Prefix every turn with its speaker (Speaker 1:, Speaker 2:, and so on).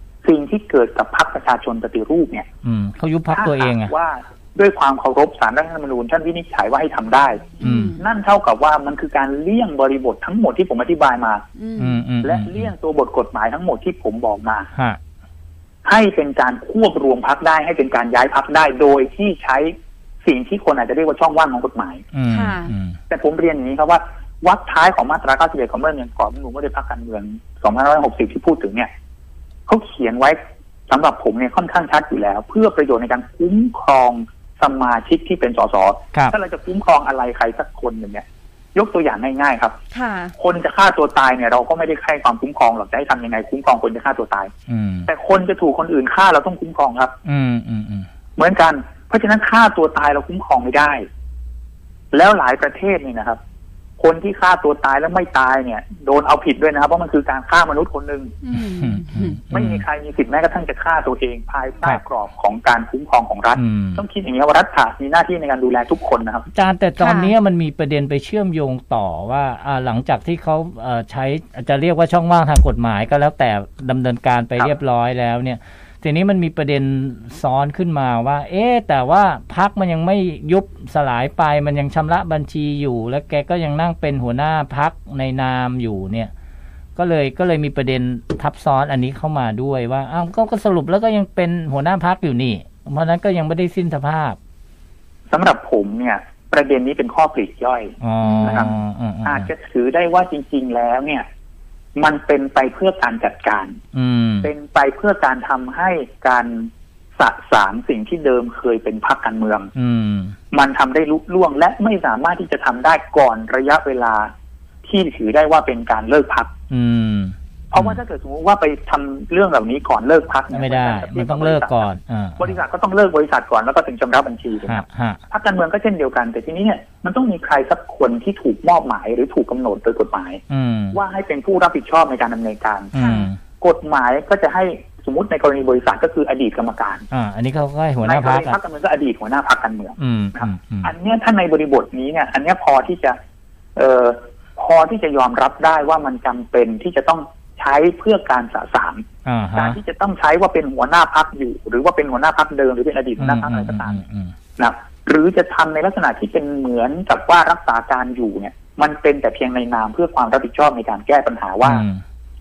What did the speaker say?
Speaker 1: สิ่งที่เกิดกับพรรคประชาชนปฏิรูปเนี่ย
Speaker 2: อืมเขายุบพักตัวเอง
Speaker 1: ถ้า
Speaker 2: อ่ะ
Speaker 1: หากว่าด้วยความเคารพสารรัฐธรรมนูญท่านวินิจฉัยว่าให้ทำได้
Speaker 2: อืม
Speaker 1: นั่นเท่ากับว่ามันคือการเลี่ยงบริบททั้งหมดที่ผมอธิบายมา
Speaker 3: อืม
Speaker 2: อืมอืม
Speaker 1: และเลี่ยงตัวบทกฎหมายทั้งหมดที่ผมบอกมา
Speaker 2: ฮะ
Speaker 1: ให้เป็นการควบรวมพักได้ให้เป็นการย้ายพักได้โดยที่ใช้สิ่งที่คนอาจจะเรียกว่าช่องว่างของกฎหมาย
Speaker 2: อืมอืม
Speaker 1: แต่ผมเรียนอย่างนี้ครับว่าวักท้ายของมาตรา 91 ของเมื่อเรียนก่อนหนูว่าด้วยพักการเมือง 2560 ที่พูดถึงเนี่ยเขาเขียนไว้สำหรับผมเนี่ยค่อนข้างชัดอยู่แล้ว เพื่อประโยชน์ในการคุ้มครองสมาชิกที่เป็นสส
Speaker 2: ครับ
Speaker 1: ถ้าเราจะคุ้มครองอะไรใครสักคนหนึ่งเนี่ย ยกตัวอย่างง่ายๆครับ
Speaker 3: ค่ะ
Speaker 1: คนจะฆ่าตัวตายเนี่ยเราก็ไม่ได้ให้ความคุ้มครองหรอกจะให้ทำยังไงคุ้มครองคนจะฆ่าตัวตาย
Speaker 2: อืม
Speaker 1: แต่คนจะถูกคนอื่นฆ่าเราต้องคุ้มครองครับ
Speaker 2: อืมอืมอืม
Speaker 1: เหมือนกัน เพราะฉะนั้นฆ่าตัวตายเราคุ้มครองไม่ได้ แล้วหลายประเทศนี่นะครับ คนที่ฆ่าตัวตายแล้วไม่ตายเนี่ย โดนเอาผิดด้วยนะครับ เพราะมันคือการฆ่ามนุษย์คนหนึ่ง
Speaker 3: อืม
Speaker 2: อืมอืม
Speaker 1: ไม่มีใครมีสิทธิ์แม้กระทั่งจะฆ่าตัวเองภายใต้
Speaker 2: ครับ
Speaker 1: กรอบของการคุ้มครองของรัฐ
Speaker 2: อืม
Speaker 1: ต้องคิดอย่างนี้ว่ารัฐามีหน้าที่ในการดูแลทุกคนนะครับ
Speaker 2: อาจารย์แต่ตอนนี้มันมีประเด็นไปเชื่อมโยงต่อว่าอ่าหลังจากที่เขาเอ่อใช้จะเรียกว่าช่องว่างทางกฎหมายก็แล้วแต่ดำเนินการไป
Speaker 1: ครับ
Speaker 2: เรียบร้อยแล้วเนี่ย ทีนี้มันมีประเด็นซ้อนขึ้นมาว่า เอ๊ะแต่ว่าพักมันยังไม่ยุบสลายไป มันยังชำระบัญชีอยู่ และแกก็ยังนั่งเป็นหัวหน้าพักในนามอยู่เนี่ย ก็เลยก็เลยมีประเด็นทับซ้อนอันนี้เข้ามาด้วยว่าอ้าวก็ก็สรุปแล้วก็ยังเป็นหัวหน้าพักอยู่นี่ เพราะฉะนั้นก็ยังไม่ได้สิ้นสภาพ
Speaker 1: สำหรับผมเนี่ย ประเด็นนี้เป็นข้อปลีกย่อย
Speaker 2: อ๋อ
Speaker 1: นะครับ
Speaker 2: อืมอืม
Speaker 1: อาจจะถือได้ว่าจริง ๆ แล้วเนี่ย มันเป็นไปเพื่อการจัดการ
Speaker 2: อืม
Speaker 1: เป็นไปเพื่อการทำให้การสะสางสิ่งที่เดิมเคยเป็นพรรคการเมือง
Speaker 2: อืม
Speaker 1: มันทำได้ลุล่วง และไม่สามารถที่จะทำได้ก่อนระยะเวลา ที่ถือได้ว่าเป็นการเลิกพัก
Speaker 2: อืม
Speaker 1: เพราะว่าถ้าเกิดสมมติว่าไปทำเรื่องเหล่านี้ก่อนเลิกพัก
Speaker 2: ไม่ได้ มันต้องเลิกก่อนอ่า
Speaker 1: บริษัทก็ต้องเลิกบริษัทก่อนแล้วก็ถึงชำระบัญชีถูกไหมค
Speaker 2: ฮะ
Speaker 1: รับ
Speaker 2: ฮะ
Speaker 1: พรรคการเมืองก็เช่นเดียวกัน แต่ทีนี้เนี่ยมันต้องมีใครสักคนที่ถูกมอบหมายหรือถูกกำหนดโดยกฎหมาย
Speaker 2: อืม
Speaker 1: ว่าให้เป็นผู้รับผิดชอบในการดำเนินการ
Speaker 2: อืม
Speaker 1: กฎหมายก็จะให้สมมติในกรณีบริษัทก็คืออดีตกรรมการ
Speaker 2: อ่า อันนี้เขาก็ให้หัวหน้าพัก
Speaker 1: ในกรณีพร
Speaker 2: อ่ะ
Speaker 1: รคการเมืองก็อดีตหัวหน้าพรรคการเมือง
Speaker 2: อืมอืมอืม
Speaker 1: อันเนี้ยถ้าในบริบทนี้เนี่ย อันเนี้ยพอที่จะ เอ่อพอที่จะยอมรับได้ว่ามันจำเป็นที่จะต้องใช้เพื่อการสะสาง
Speaker 2: อ่าฮะ
Speaker 1: การที่จะต้องใช้ว่าเป็นหัวหน้าพักอยู่ หรือว่าเป็นหัวหน้าพักเดิมหรือเป็นอดีตหัวหน้าพักอะไรก็ตาม
Speaker 2: อืม
Speaker 1: นะครับหรือจะทำในลักษณะที่เป็นเหมือนกับว่ารักษาการอยู่เนี่ย มันเป็นแต่เพียงในนามเพื่อความรับผิดชอบในการแก้ปัญหาว่า
Speaker 2: อืม